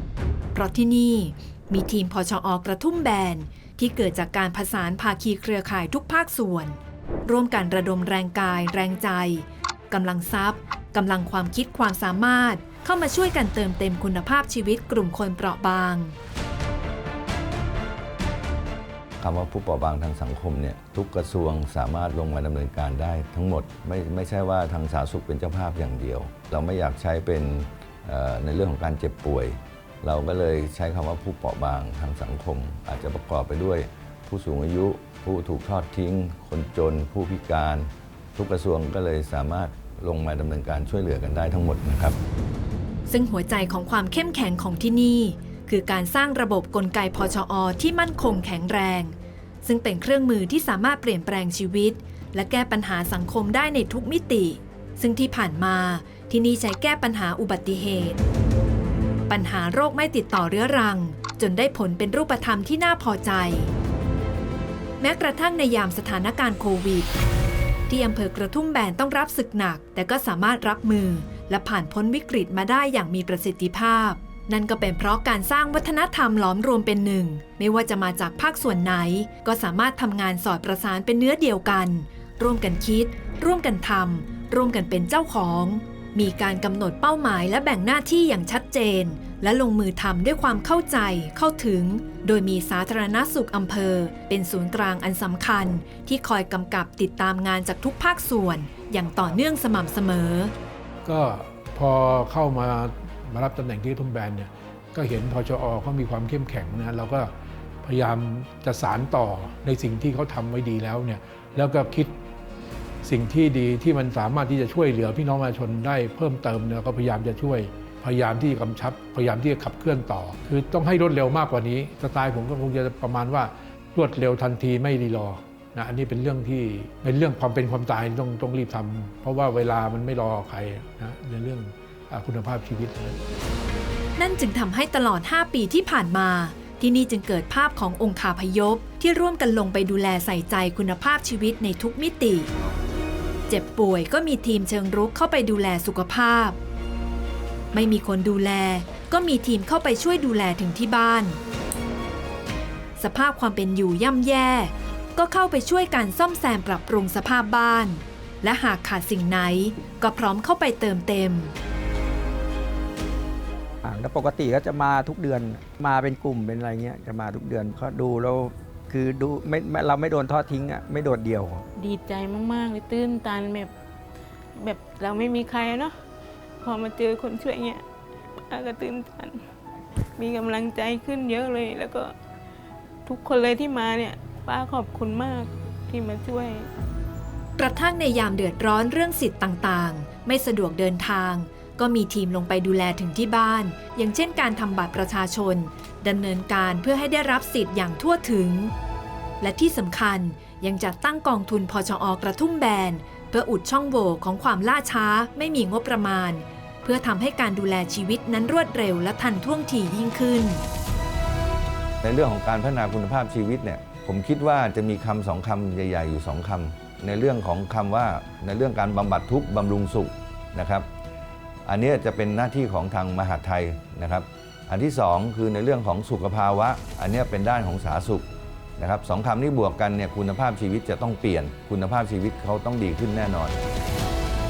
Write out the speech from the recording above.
เพราะที่นี่มีทีมพชอกระทุ่มแบนที่เกิดจากการผสานภาคีเครือข่ายทุกภาคส่วน ร่วมกันระดมแรงกาย แรงใจกำลังทรัพย์กำลังความคิดความสามารถ เข้ามาช่วยกันเติมเต็มคุณภาพชีวิตกลุ่มคนเปราะบางคำว่าผู้เปราะบางทางสังคมเนี่ยทุกกระทรวงสามารถลงมาดำเนินการได้ทั้งหมดไม่ไม่ใช่ว่าทางสาธารณสุขเป็นเจ้าภาพอย่างเดียว เราไม่อยากใช้เป็นในเรื่องของการเจ็บป่วย เราก็เลยใช้คำว่าผู้เปราะบางทางสังคม อาจจะประกอบไปด้วย ผู้สูงอายุ ผู้ถูกทอดทิ้ง คนจน ผู้พิการ ทุกกระทรวงก็เลยสามารถลงมาดำเนินการช่วยเหลือกันได้ทั้งหมดนะครับ ซึ่งหัวใจของความเข้มแข็งของที่นี่ คือการสร้างระบบกลไกพชอที่มั่นคงแข็งแรง ซึ่งเป็นเครื่องมือที่สามารถเปลี่ยนแปลงชีวิต และแก้ปัญหาสังคมได้ในทุกมิติ ซึ่งที่ผ่านมาที่นี่ใช้แก้ปัญหาอุบัติเหตุ ปัญหาโรคไม่ติดต่อเรื้อรัง จนได้ผลเป็นรูปธรรมที่น่าพอใจ แม้กระทั่งในยามสถานการณ์โควิด ที่อำเภอกระทุ่มแบนต้องรับศึกหนัก แต่ก็สามารถรับมือ และผ่านพ้นวิกฤตมาได้อย่างมีประสิทธิภาพ นั่นก็เป็นเพราะการสร้างวัฒนธรรมหลอมรวมเป็นหนึ่ง ไม่ว่าจะมาจากภาคส่วนไหน ก็สามารถทำงานสอดประสานเป็นเนื้อเดียวกัน ร่วมกันคิด ร่วมกันทำร่วมกันเป็นเจ้าของ มีการกำหนดเป้าหมายและแบ่งหน้าที่อย่างชัดเจน และลงมือทำด้วยความเข้าใจเข้าถึง โดยมีสาธารณสุขอำเภอ เป็นศูนย์กลางอันสำคัญ ที่คอยกำกับติดตามงานจากทุกภาคส่วน อย่างต่อเนื่องสม่ำเสมอ ก็พอเข้ามามารับตำแหน่งที่ทุ่มแบนเนี่ยก็เห็นพชอเขามีความเข้มแข็งนะเราก็พยายามจะสารต่อในสิ่งที่เขาทำไว้ดีแล้วเนี่ยแล้วก็คิดสิ่งที่ดีที่มันสามารถที่จะช่วยเหลือพี่น้องประชาชนได้เพิ่มเติมเนี่ยก็พยายามจะช่วย พยายามที่จะกำชับ พยายามที่จะขับเคลื่อนต่อ คือต้องให้รวดเร็วมากกว่านี้ สไตล์ผมก็คงจะประมาณว่ารวดเร็วทันทีไม่รีรอนะอันนี้เป็นเรื่องที่เป็นเรื่องความเป็นความตายต้องต้องรีบทำเพราะว่าเวลามันไม่รอใครนะในเรื่องอคุณภาพชีวิตนะนั่นจึงทำให้ตลอด 5 ปีที่ผ่านมา ที่นี่จึงเกิดภาพขององค์คาพยพ ที่ร่วมกันลงไปดูแลใส่ใจคุณภาพชีวิตในทุกมิติ เจ็บป่วยก็มีทีมเชิงรุกเข้าไปดูแลสุขภาพ ไม่มีคนดูแล ก็มีทีมเข้าไปช่วยดูแลถึงที่บ้าน สภาพความเป็นอยู่ย่ำแย่ ก็เข้าไปช่วยการซ่อมแซมปรับปรุงสภาพบ้าน และหากขาดสิ่งไหน ก็พร้อมเข้าไปเติมเต็มอ่าแล้วปกติก็จะมาทุกเดือนมาเป็นกลุ่มเป็นอะไรเงี้ยจะมาทุกเดือนก็ดูแล้วคือดูไม่ไม่เราไม่โดนทอดทิ้งอะไม่โดดเดี่ยว ดีใจมากๆเลยตื้นตันแบบแบบเราไม่มีใครเนาะ พอมาเจอคนช่วยเงี้ยป้าก็ตื้นตัน มีกำลังใจขึ้นเยอะเลย แล้วก็ทุกคนเลยที่มาเนี่ย ป้าขอบคุณมากที่มาช่วย กระทั่งในยามเดือดร้อนเรื่องสิทธิ์ต่างๆ ไม่สะดวกเดินทาง ก็มีทีมลงไปดูแลถึงที่บ้าน อย่างเช่นการทำบัตรประชาชนดำเนินการเพื่อให้ได้รับสิทธิ์อย่างทั่วถึง และที่สำคัญยังจัดตั้งกองทุนพชอกระทุ่มแบน เพื่ออุดช่องโหว่ของความล่าช้าไม่มีงบประมาณ พื่อทำให้การดูแลชีวิตนั้นรวดเร็วและทันท่วงทียิ่งขึ้น ในเรื่องของการพัฒนาคุณภาพชีวิตเนี่ยผมคิดว่าจะมีคำสองคำใหญ่ ๆ อยู่สองคำในเรื่องของคำว่าในเรื่องการบำบัดทุกข์บำรุงสุขนะครับ อันนี้จะเป็นหน้าที่ของทางมหาดไทยนะครับ อันที่สองคือในเรื่องของสุขภาวะ อันนี้เป็นด้านของสาธารณสุขนะครับสองคำนี้บวกกันเนี่ยคุณภาพชีวิตจะต้องเปลี่ยน คุณภาพชีวิตเขาต้องดีขึ้นแน่นอน